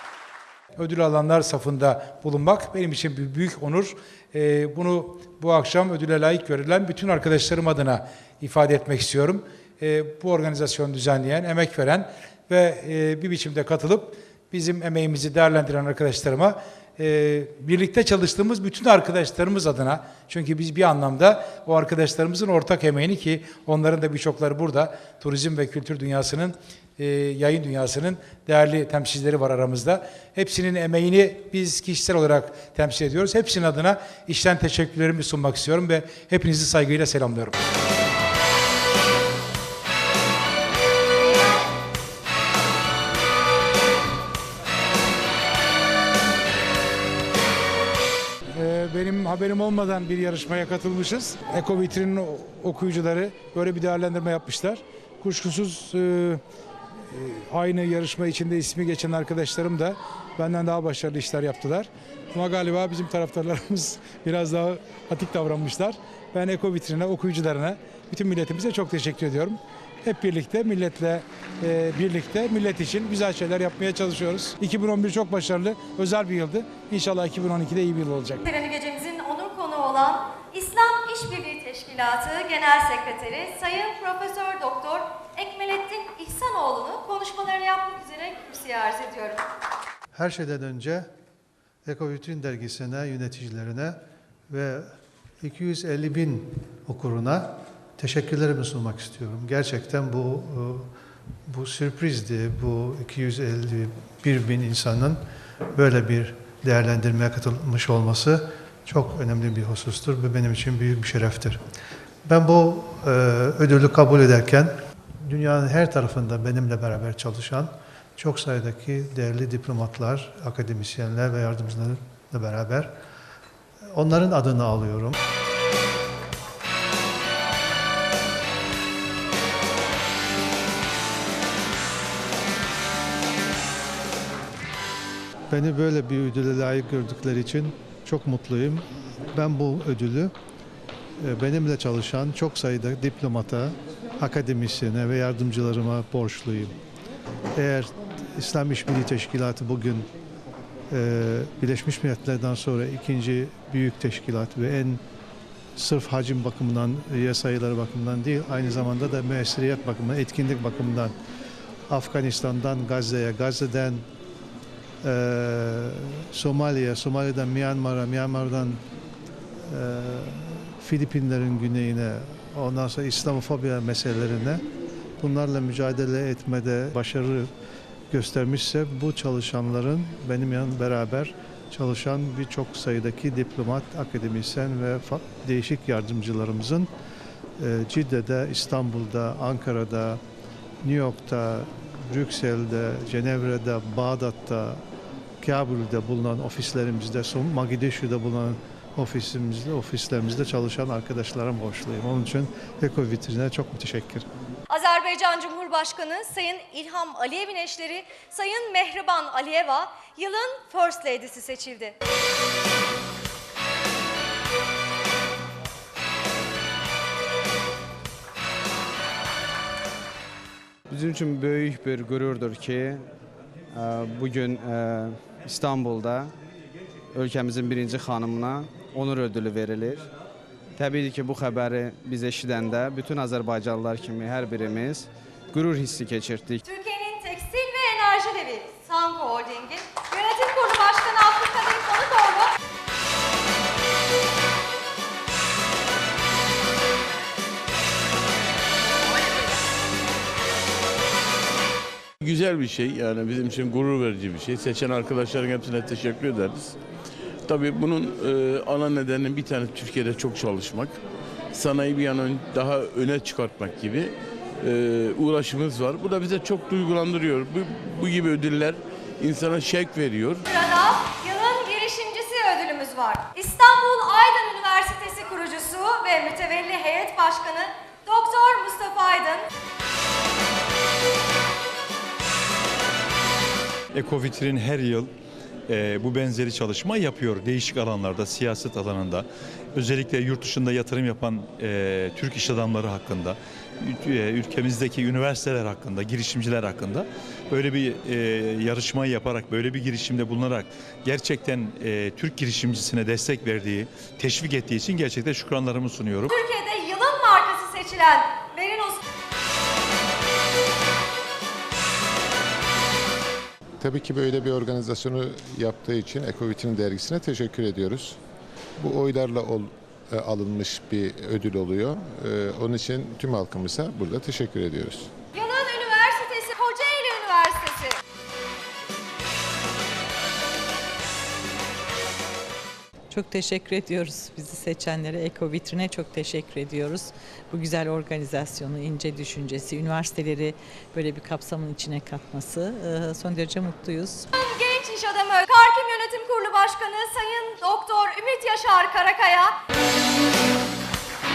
Ödül alanlar safında bulunmak benim için bir büyük onur. Ee, bunu bu akşam ödüle layık görülen bütün arkadaşlarım adına ifade etmek istiyorum. Ee, bu organizasyonu düzenleyen, emek veren ve e, bir biçimde katılıp bizim emeğimizi değerlendiren arkadaşlarıma e, birlikte çalıştığımız bütün arkadaşlarımız adına çünkü biz bir anlamda o arkadaşlarımızın ortak emeğini ki onların da birçokları burada turizm ve kültür dünyasının e, yayın dünyasının değerli temsilcileri var aramızda. Hepsinin emeğini biz kişisel olarak temsil ediyoruz. Hepsinin adına işten teşekkürlerimi sunmak istiyorum ve hepinizi saygıyla selamlıyorum. Ee, benim haberim olmadan bir yarışmaya katılmışız. Eko Vitrin'in okuyucuları böyle bir değerlendirme yapmışlar. Kuşkusuz e, e, aynı yarışma içinde ismi geçen arkadaşlarım da benden daha başarılı işler yaptılar. Ama galiba bizim taraftarlarımız biraz daha atik davranmışlar. Ben Eko Vitrin'e, okuyucularına, bütün milletimize çok teşekkür ediyorum. Hep birlikte milletle e, birlikte millet için güzel şeyler yapmaya çalışıyoruz. 2011 çok başarılı, özel bir yıldı. İnşallah 2012'de iyi bir yıl olacak. Töreni gecemizin olan İslam İşbirliği Teşkilatı Genel Sekreteri Sayın Profesör Doktor Ekmelettin İhsanoğlu'nu konuşmalarını yapmak üzere kürsüye arz ediyorum. Her şeyden önce Ekovitrin dergisine, yöneticilerine ve 250 bin okuruna teşekkürlerimi sunmak istiyorum. Gerçekten bu e, bu sürprizdi. Bu 251 bin insanın böyle bir değerlendirmeye katılmış olması çok önemli bir husustur ve benim için büyük bir şereftir. Ben bu e, ödülü kabul ederken dünyanın her tarafında benimle beraber çalışan çok sayıdaki değerli diplomatlar, akademisyenler ve yardımcılarla beraber onların adını alıyorum. Beni böyle bir ödüle layık gördükleri için çok mutluyum. Ben bu ödülü e, benimle çalışan çok sayıda diplomata, akademisyene ve yardımcılarıma borçluyum. Eğer İslam İşbirliği Teşkilatı bugün e, Birleşmiş Milletler'den sonra ikinci büyük teşkilat ve en sırf hacim bakımından, üye sayıları bakımından değil, aynı zamanda da müessiriyet bakımından, etkinlik bakımından Afganistan'dan Gazze'ye, Gazze'den e, Somali'ye, Somali'den Myanmar'a, Myanmar'dan e, Filipinlerin güneyine, ondan sonra İslamofobi meselelerine bunlarla mücadele etmede başarı göstermişse bu çalışanların benim yan beraber çalışan birçok sayıdaki diplomat, akademisyen ve değişik yardımcılarımızın e, Cidde'de, İstanbul'da, Ankara'da, New York'ta, Brüksel'de, Cenevre'de, Bağdat'ta, Kabul'de bulunan ofislerimizde, Mogadishu'da bulunan ofisimizde, ofislerimizde çalışan arkadaşlarım borçluyum. Onun için Eko Vitrin'e çok müteşekkir. Azerbaycan Cumhurbaşkanı Sayın İlham Aliyev'in eşleri Sayın Mehriban Aliyeva yılın First Lady'si seçildi. Bizim üçün böyük bir qürurdur ki, e, bugün e, İstanbulda ölkəmizin birinci xanımına onur ödülü verilir. Təbii ki, bu xəbəri biz eşidəndə bütün Azərbaycanlılar kimi hər birimiz qürur hissi keçirtdik. Türkiye'nin tekstil ve enerji devi Sanko Holding'in yönetim kurulu başkanı Abdülkadir Konutoğlu Güzel bir şey yani bizim için gurur verici bir şey. Seçen arkadaşların hepsine teşekkür ederiz. Tabii bunun e, ana nedeni bir tane Türkiye'de çok çalışmak. Sanayi bir an daha öne çıkartmak gibi e, uğraşımız var. Bu da bize çok duygulandırıyor. Bu, bu gibi ödüller insana şevk veriyor. Sırada yılın girişimcisi ödülümüz var. İstanbul Aydın Üniversitesi kurucusu ve mütevelli heyet başkanı Doktor Mustafa Aydın. Ekovitrin her yıl e, bu benzeri çalışma yapıyor değişik alanlarda, siyaset alanında. Özellikle yurt dışında yatırım yapan e, Türk iş adamları hakkında e, ülkemizdeki üniversiteler hakkında, girişimciler hakkında böyle bir e, yarışmayı yaparak, böyle bir girişimde bulunarak gerçekten e, Türk girişimcisine destek verdiği, teşvik ettiği için gerçekten şükranlarımı sunuyorum. Türkiye'de yılın markası seçilen Merinos Tabii ki böyle bir organizasyonu yaptığı için Ekovit'in dergisine teşekkür ediyoruz. Bu oylarla ol- e, alınmış bir ödül oluyor. E, Onun için tüm halkımıza burada teşekkür ediyoruz. Çok teşekkür ediyoruz bizi seçenlere, Eko Vitrin'e çok teşekkür ediyoruz. Bu güzel organizasyonu, ince düşüncesi, üniversiteleri böyle bir kapsamın içine katması son derece mutluyuz. Genç iş adamı Karkim Yönetim Kurulu Başkanı Sayın Doktor Ümit Yaşar Karakaya.